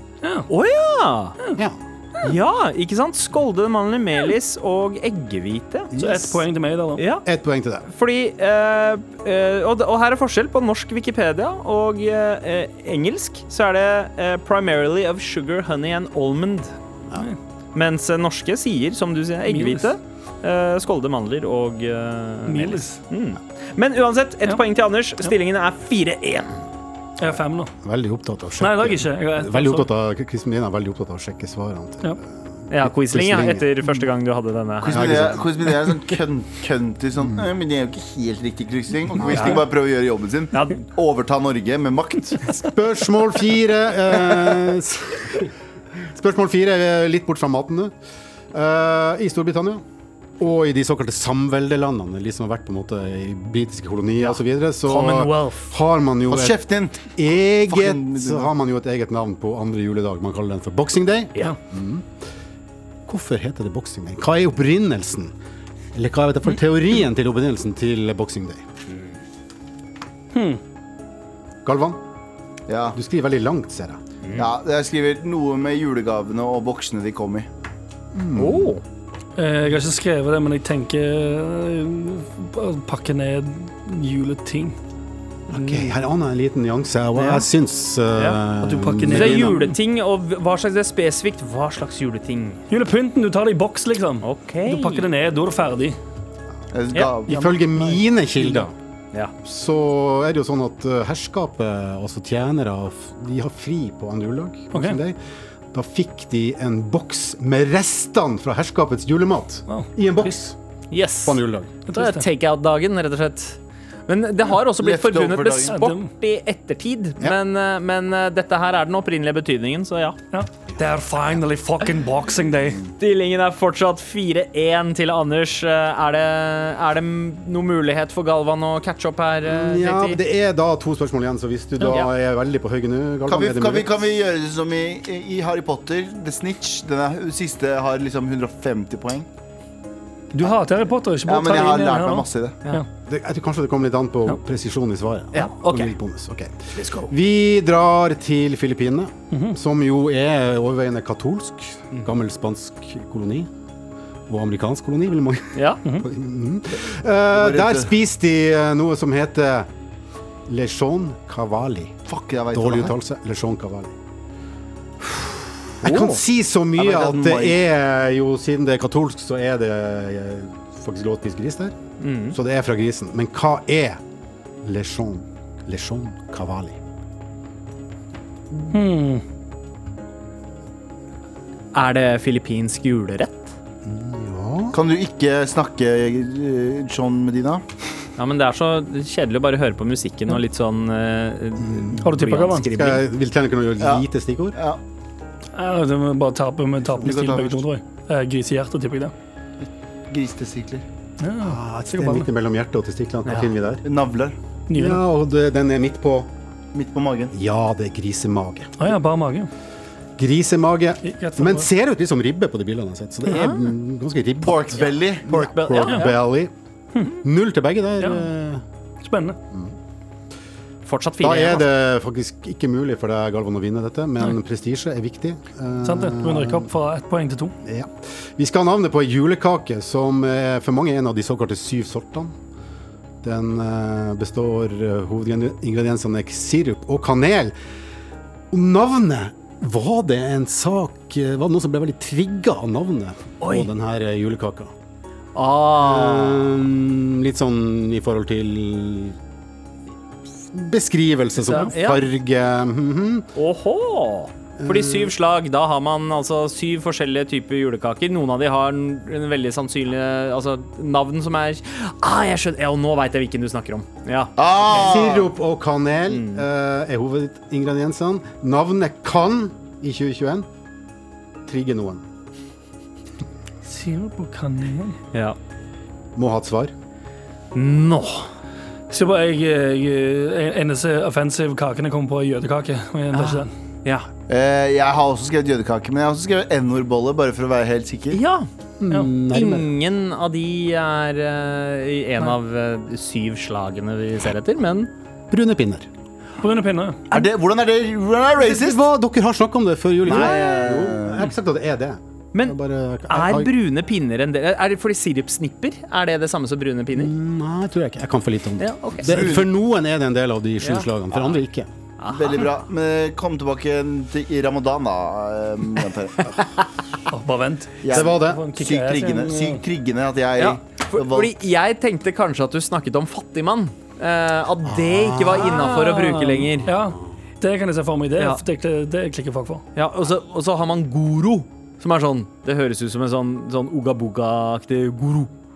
Å ja! Ja. Ja, ikke sant? Skålde mandler, melis og eggehvite. Så ett poeng til meg der, da. Ja. Ett poeng til deg. Fordi eh, eh, og, og her er forskjell på norsk Wikipedia og eh, eh, engelsk. Så er det eh, 'primarily of sugar, honey and almond'. Mens eh, norske sier, som du sier, eggehvite. eh, skålde mandler og eh, melis. Miles. Men uansett, ett Ja. poeng til Anders. Stillingen er 4-1. Jeg har fem nå. Veldig opptatt av å Nei, i dag sjekke. ikke. Jeg har ett, Veldig altså. opptatt av, Kristin Lina er veldig opptatt av å sjekke svarene. Til. Ja. Ja, Quisling, ja, Quisling. etter første gang du hadde denne. her. Ja, ikke sant. Hvordan er sånn køn- køntig sånn «Nei, Men det er jo ikke helt riktig kryssing. Og Quisling bare prøver å gjøre jobben sin. Ja. Overta Norge med makt. Spørsmål fire eh, s- Spørsmål fire er litt bort fra maten nå. Eh, I Storbritannia og i de såkalte samveldelandene, de som har vært på en måte i britiske kolonier osv., så, videre, så Commonwealth. har man jo Hold et kjeften din! eget Fucking- Så har man jo et eget navn på andre juledag. Man kaller den for Boxing Day. Ja. Mm. Hvorfor heter det Boxing Day? Hva er opprinnelsen? Eller hva er det Hm. for teorien til opprinnelsen til Boxing Day? Hm. Galvan, Ja. du skriver veldig langt, ser jeg. ja, jeg skriver noe med julegavene og boksene de kom i. Åh. Eh, Jeg har ikke skrevet det, men jeg tenker eh, bare pakke ned juleting. Ok, Her aner jeg en liten nyanse. Og jeg syns eh, Ja, at du pakker ned. Så det er Melina- juleting, og hva slags det er spesifikt? Hva slags juleting? Julepynten, du tar det i boks, liksom. Ok. Du pakker det ned, da er du ferdig. Jeg Ja. ga- Ifølge mine kilder Ja. så er det jo sånn at eh, herskapet, altså tjenere, f- de har fri på andre juledag. på Ok. sin dag. Da fikk de en boks med restene fra herskapets julemat. Wow. I en boks Yes. på en juledag. Det er takeout-dagen, rett og slett. Men det har også blitt forbundet med Leftover-dagen. sport i ettertid. Ja. Men, eh, men eh, dette her er den opprinnelige betydningen, så ja. Ja. Det er finally fucking boxing day. Stillingen er fortsatt 4-1 til Anders. Eh, Er det, er det noen mulighet for Galvan å catche opp her? eh, Ja, JT? det er da to spørsmål igjen, så hvis du da Ja. er veldig på høyre nå Galvan, Kan vi, er det kan, vi, mulig? kan vi gjøre det som i, i Harry Potter? The Snitch. Den er- siste har liksom 150 poeng. Du hater Harry Potter, ikke Ja, bare men ta jeg det har inn igjen lært her meg nå. masse i det. det, jeg tror kanskje det kommer litt an på presisjon i svaret. Ja, Og ok. en liten bonus. ok. Vi drar til Filippinene, Mhm. som jo er overveiende katolsk. Gammel spansk koloni. Og amerikansk koloni, vil mange Ja. Mhm. Eh, Der spiser de eh, noe som heter lechon cavali. Fuck, jeg vet Dårlig det her. uttalelse. Lechon cavali. Jeg kan si så mye Jeg vet at at det mai- er jo Siden det er katolsk, så er det eh, faktisk lov å spise gris der. Mm. Så det er fra grisen. Men hva er lechon? Lechon cavali. Er det filippinsk julerett? Kan du ikke snakke eh, John Medina? Ja, men det er så kjedelig å bare høre på musikken og litt sånn eh, Har du tippet, Galvan? Skal jeg, vil tjene kunne gjøre Ja. et lite stikkord? Ja. Ja, det må bare tape med tapende Vi kan stil ta begge to, først. tror jeg. Eh, Grisehjerte, tipper jeg det. Gristestikler. Ah, et sted midt mellom hjertet og testiklene. Hva finner vi der? Navler. Nylig. Ja, og det, den er midt på. Midt på magen. Ja, det er grisemage. Å ja, bare mage. Grisemage. Ikke et Men forhold. ser ut litt som ribbe på de bildene jeg har sett, så det er mm, ganske ribbe. Pork belly. Pork belly. Null til begge der. eh. Spennende. Fortsatt Da fire. altså. er det faktisk ikke mulig for deg, Galvan, å vinne dette, men prestisje er viktig. Eh, Sant det? Du må rykke opp fra ett poeng til to. Ja. Vi skal ha navnet på ei julekake som eh, for mange er en av de såkalte syv sortene. Den eh, består eh, Hovedingrediensene er sirup og kanel. Og navnet Var det en sak eh, Var det noen som ble veldig trigga av navnet Oi. på denne her, eh, julekaka? Ah. Eh, litt sånn i forhold til Beskrivelse som Liksom, Ja. farge mhm. Åhå! Fordi Eh. syv slag, da har man altså syv forskjellige typer julekaker. Noen av de har en, en veldig sannsynlig altså, navn som er Ah, jeg skjønner. Ja, og nå veit jeg hvilken du snakker om. Ja. Ah. Mm. Sirup og kanel eh, er hovedingrediensene. Navnet kan i 2021 trigge noen. Sirup og kanel. ja. Må ha et svar. Nå Se på, jeg, jeg, eneste offensive kaken jeg kom på, er jødekake. Og jeg endte ikke den. Ja. Eh, jeg har også skrevet jødekake, men jeg har også skrevet n-ordbolle, bare for å være helt sikker. ja. mm. Nærmere. Ingen av de er eh, i en av eh, syv slagene vi ser etter, men Brune pinner. Brune pinner. Er det, hvordan er det hvordan er det Det racist? var, dere har snakka om det før jul. Nei, jo, jeg har ikke sagt at det er det. Men Jeg bare, jeg, eh. er jeg, brune pinner en del Er det fordi sirupsnipper? Er det det samme som brune pinner? Nei, tror jeg ikke. Jeg kan for lite om det. Ja, ok. det. For noen er det en del av de sju Ja. slagene, for andre ikke. Veldig bra. Men eh, kom tilbake til, i ramadan, da. eh, jenter. Å, bare vent. Jeg- Det var det. Får en kick Sykt ass, triggende, en- sykt triggende at jeg Ja, for, valgte- fordi jeg tenkte kanskje at du snakket om fattigmann. Eh, at det ikke var innafor å bruke lenger. Ja, det kan jeg se for meg. Det, Ja. det, det, det klikker folk for. Ja, og, så, og så har man guru, som er sånn Det høres ut som en sånn, sånn ugabuga-aktig guru.